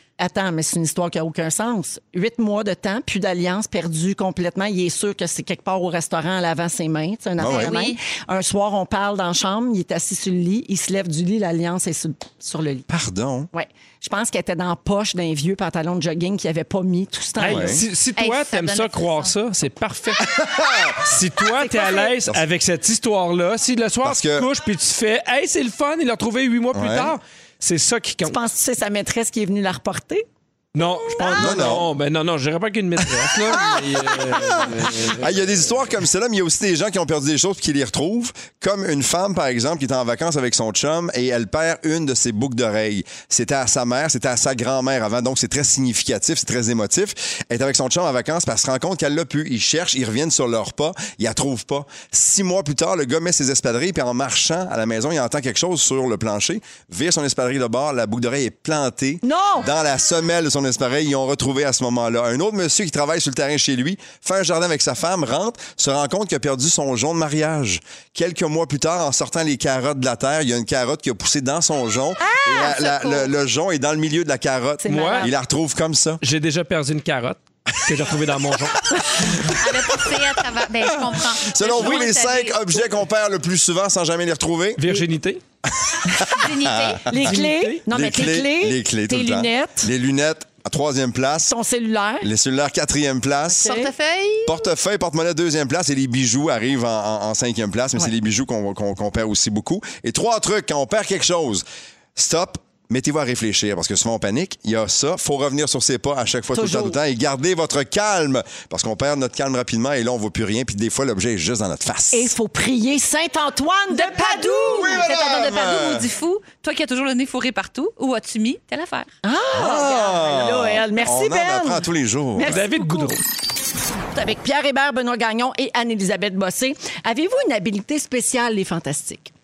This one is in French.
Attends, mais c'est une histoire qui a aucun sens. Huit mois de temps, plus d'alliance, perdu complètement. Il est sûr que c'est quelque part au restaurant à l'avant ses mains. tu sais, un affaire ouais. de même. Oui. Un soir, on parle dans la chambre, il est assis sur le lit, il se lève du lit, l'alliance est sur, sur le lit. Pardon. Ouais. Je pense qu'elle était dans la poche d'un vieux pantalon de jogging qu'il avait pas mis tout ce temps. Hey, Ouais. si, si Hey, toi, ça t'aimes donne ça le croire ça, c'est parfait. Ah! si toi, t'es à l'aise avec cette histoire-là, si le soir, Parce tu que- couches puis tu fais « Hey, c'est le fun, il l'a retrouvé huit mois plus Ouais. tard », c'est ça qui Tu compte. penses que c'est sa maîtresse qui est venue la reporter? Non, je pense... Ah. Non, Non, non. non, ben non, non, je dirais pas qu'une maîtresse, là, Ah! mais, euh, Ah, Il y a des histoires comme celle-là, mais il y a aussi des gens qui ont perdu des choses puis qui les retrouvent. Comme une femme, par exemple, qui est en vacances avec son chum et elle perd une de ses boucles d'oreilles. C'était à sa mère, c'était à sa grand-mère avant, donc c'est très significatif, c'est très émotif. Elle est avec son chum en vacances parce qu'elle se rend compte qu'elle l'a pu. Ils cherchent, ils reviennent sur leur pas, ils la trouvent pas. Six mois plus tard, le gars met ses espadrilles puis en marchant à la maison, il entend quelque chose sur le plancher, vire son espadrille de bord, la boucle d'oreille est plantée Non! dans la semelle de son espadrille, ils ont retrouvé à ce moment-là. Un autre monsieur qui travaille sur le terrain chez lui fait un jardin avec sa femme, rentre, se rend compte qu'il a perdu son jonc de mariage. Quelques mois plus tard, en sortant les carottes de la terre, il y a une carotte qui a poussé dans son jonc. Ah, et la- la- le, le jonc est dans le milieu de la carotte. Moi, malade. Il la retrouve comme ça. j'ai déjà perdu une carotte que j'ai retrouvée dans mon jonc. Avec poussé à travers. Ben, je comprends. Selon Le vous, joint les salé, cinq objets qu'on perd le plus souvent sans jamais les retrouver? Virginité. Ah. dignité. Les clés? Dignité. Non, mais tes clés, les clés, tout tes le temps. lunettes, Les lunettes, à troisième place. ton cellulaire. Les cellulaires, quatrième place. Ok. Portefeuille. Portefeuille, porte-monnaie, deuxième place et les bijoux arrivent en, en- en cinquième place, mais c'est les bijoux qu'on qu'on- qu'on perd aussi beaucoup. Et trois trucs, quand on perd quelque chose, stop. Mettez-vous à réfléchir parce que souvent on panique. Il y a ça. faut revenir sur ses pas à chaque fois, tout le temps, Toujours. tout le temps. Et garder votre calme parce qu'on perd notre calme rapidement et là, on ne voit plus rien. Puis des fois, l'objet est juste dans notre face. Et il faut prier Saint-Antoine de Padoue! Cet endroit de madame. Padoue ou du fou. Toi qui as toujours le nez fourré partout, où as-tu mis telle affaire? Ah, là, elle. Merci, on Ben. en apprend tous les jours. Merci. David Goudreau. Avec Pierre Hébert, Benoît Gagnon et Anne-Élisabeth Bossé. Avez-vous une habilité spéciale, les fantastiques?